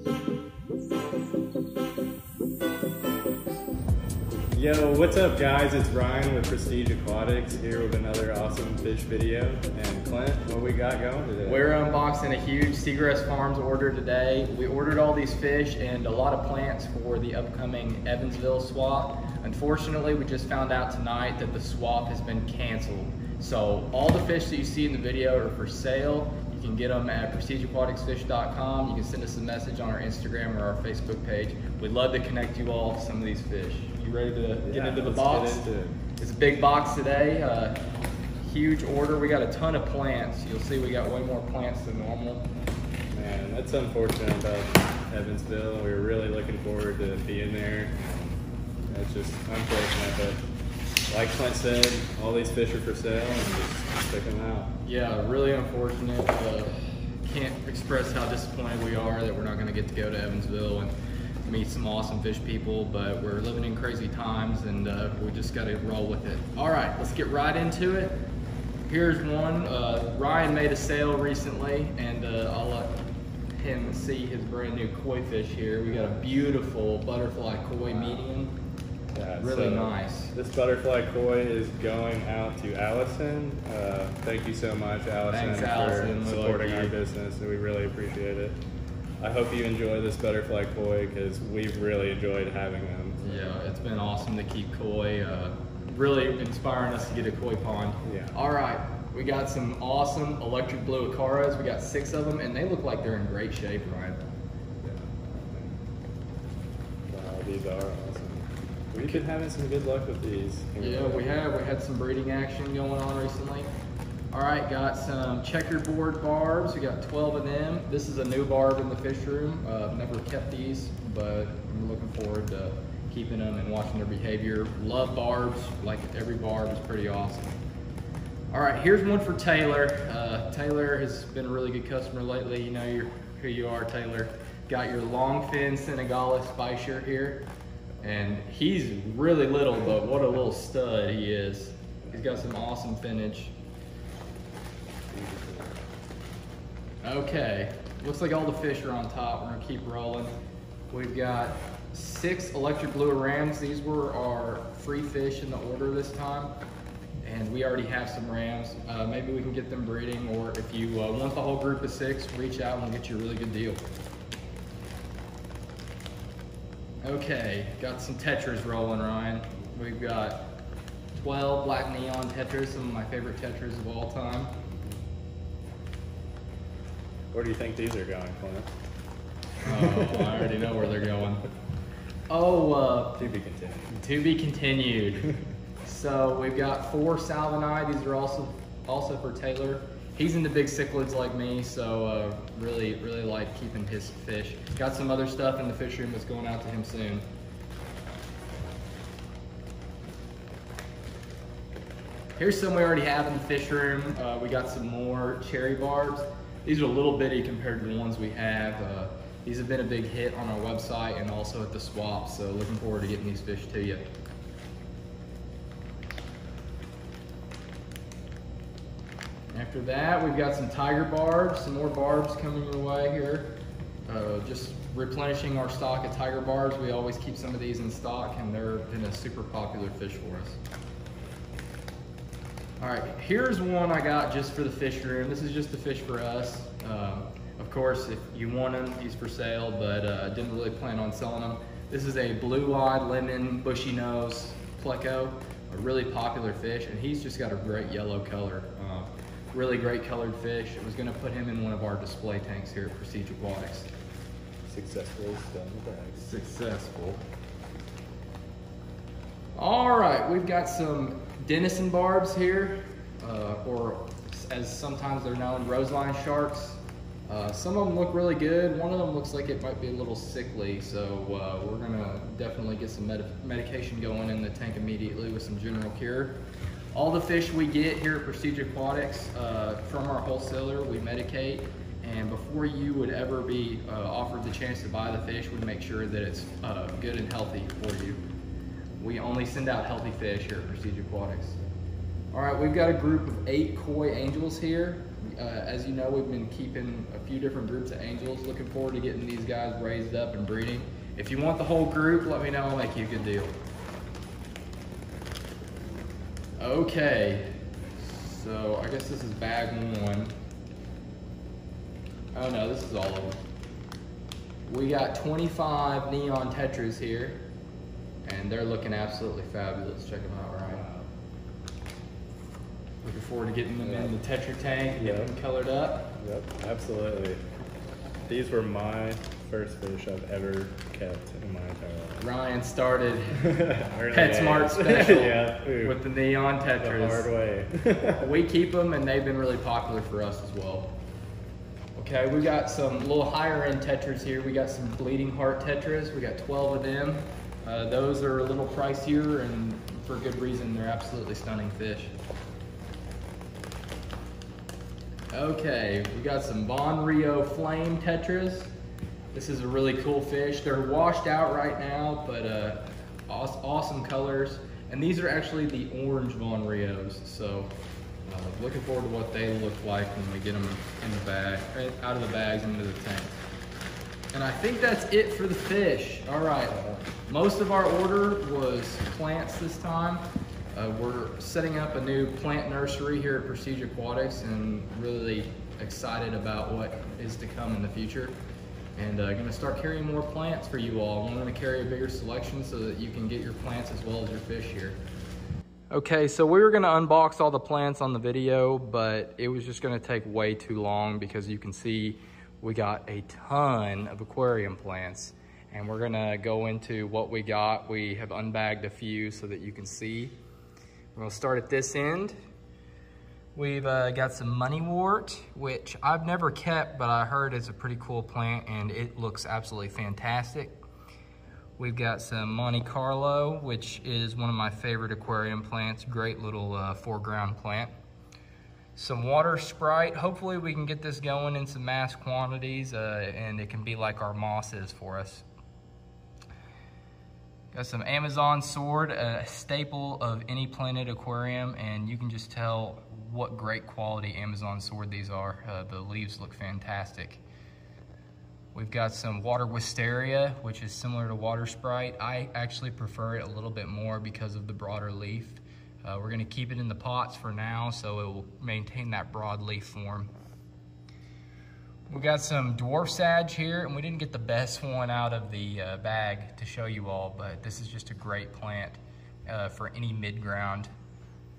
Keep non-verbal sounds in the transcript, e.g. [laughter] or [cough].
what's up guys? It's Ryan with Prestige Aquatics here with another awesome fish video. And Clint, what we got going today? We're unboxing a huge Segrest Farms order today. We ordered all these fish and a lot of plants for the upcoming Evansville swap. Unfortunately, we just found out tonight that the swap has been canceled. So all the fish that you see in the video are for sale. You can get them at prestigeaquaticsfish.com. You can send us a message on our Instagram or our Facebook page. We'd love to connect you all to some of these fish. You ready to get Yeah, into the box? into it. It's a big box today. Uh, huge order. We got a ton of plants. You'll see we got way more plants than normal. Man, that's unfortunate about Evansville. We were really looking forward to being there. It's just unfortunate, but like Clint said, all these fish are for sale and just pick them out. Yeah, really unfortunate. Uh, can't express how disappointed we are that we're not going to get to go to Evansville and meet some awesome fish people, but we're living in crazy times and uh, we just got to roll with it. All right, let's get right into it. Here's one. Uh, Ryan made a sale recently, and uh, I'll let him see his brand new koi fish here. We got a beautiful butterfly koi medium. Yeah, Really so nice. This butterfly koi is going out to Allison. Uh, thank you so much, Allison, Thanks, for Allison. Supporting our business, and we really appreciate it. I hope you enjoy this butterfly koi because we've really enjoyed having them. Yeah, it's been awesome to keep koi. Uh, really inspiring us to get a koi pond. Yeah. All right, we got some awesome electric blue acaras. We got six of them, and they look like they're in great shape, Ryan. Wow, these are awesome. We've been having some good luck with these. Yeah, we have. We had some breeding action going on recently. All right, got some checkerboard barbs. We got 12 of them. This is a new barb in the fish room. Uh, never kept these, but I'm looking forward to keeping them and watching their behavior. Love barbs. Like every barb is pretty awesome. All right, here's one for Taylor. Uh, Taylor has been a really good customer lately. You know who you are, Taylor. Got your long fin Senegalese bichir here. And he's really little, but what a little stud he is. He's got some awesome finnage. Okay, looks like all the fish are on top. We're gonna keep rolling. We've got six electric blue rams. These were our free fish in the order this time. And we already have some rams. Uh, maybe we can get them breeding, or if you uh, want the whole group of six, reach out and we'll get you a really good deal. Okay, got some tetras rolling, Ryan. We've got 12 black neon tetras, some of my favorite tetras of all time. Where do you think these are going, Clint? Oh, I already know where they're going. Oh, uh, To be continued. to be continued. [laughs] so we've got four salvini. These are also also for Taylor. He's into big cichlids like me, so uh, really, really like keeping his fish. Got some other stuff in the fish room that's going out to him soon. Here's some we already have in the fish room. Uh, we got some more cherry barbs. These are a little bitty compared to the ones we have. Uh, these have been a big hit on our website and also at the swap, so looking forward to getting these fish to you. After that, we've got some tiger barbs, some more barbs coming your way here. Uh, just replenishing our stock of tiger barbs. We always keep some of these in stock and they're been a super popular fish for us. All right, here's one I got just for the fish room. This is just a fish for us. Um, of course, if you want them, he's for sale, but uh, didn't really plan on selling them. This is a blue-eyed lemon bushy nose pleco, a really popular fish, and he's just got a great yellow color. Uh, really great colored fish. It was gonna put him in one of our display tanks here at Prestige Aquatics. Successfully done the bags. Successful. All right, we've got some Denison barbs here, uh, or as sometimes they're known, roseline sharks. Uh, some of them look really good. One of them looks like it might be a little sickly, so uh, we're gonna definitely get some med medication going in the tank immediately with some General Cure. All the fish we get here at Prestige Aquatics uh, from our wholesaler, we medicate. And before you would ever be uh, offered the chance to buy the fish, we make sure that it's uh, good and healthy for you. We only send out healthy fish here at Prestige Aquatics. All right, we've got a group of eight koi angels here. Uh, as you know, we've been keeping a few different groups of angels. Looking forward to getting these guys raised up and breeding. If you want the whole group, let me know. I'll make you a good deal. Okay, so I guess this is bag one. Oh no, this is all of them. We got 25 neon tetras here, and they're looking absolutely fabulous. Check them out, right? Looking forward to getting them in the tetra tank, getting them colored up. Yep, absolutely. These were my first fish I've ever kept in my entire life. Ryan started [laughs] PetSmart [laughs] special yeah, with the neon tetras. the hard way. [laughs] we keep them and they've been really popular for us as well. Okay, we got some little higher end tetras here. We got some bleeding heart tetras. We got 12 of them. Uh, those are a little pricier and for good reason. They're absolutely stunning fish. Okay, we got some Von Rio Flame tetras. This is a really cool fish. They're washed out right now, but uh, awesome, colors. And these are actually the orange Von Rios. So uh, looking forward to what they look like when we get them in the bag, out of the bags into the tank. And I think that's it for the fish. All right, most of our order was plants this time. Uh, we're setting up a new plant nursery here at Prestige Aquatics and really excited about what is to come in the future. And uh, gonna start carrying more plants for you all. I'm gonna carry a bigger selection so that you can get your plants as well as your fish here. Okay, so we were gonna unbox all the plants on the video, but it was just gonna take way too long because you can see we got a ton of aquarium plants and we're gonna go into what we got. We have unbagged a few so that you can see. We're gonna start at this end. We've uh, got some moneywort, which I've never kept, but I heard it's a pretty cool plant and it looks absolutely fantastic. We've got some Monte Carlo, which is one of my favorite aquarium plants. Great little uh, foreground plant. Some water sprite. Hopefully we can get this going in some mass quantities uh, and it can be like our moss is for us. Got some Amazon sword, a staple of any Planet aquarium, and you can just tell what great quality Amazon sword these are. Uh, the leaves look fantastic. We've got some water wisteria, which is similar to water sprite. I actually prefer it a little bit more because of the broader leaf. Uh, we're gonna keep it in the pots for now, so it will maintain that broad leaf form. We got some dwarf sage here, and we didn't get the best one out of the uh, bag to show you all, but this is just a great plant uh, for any mid-ground.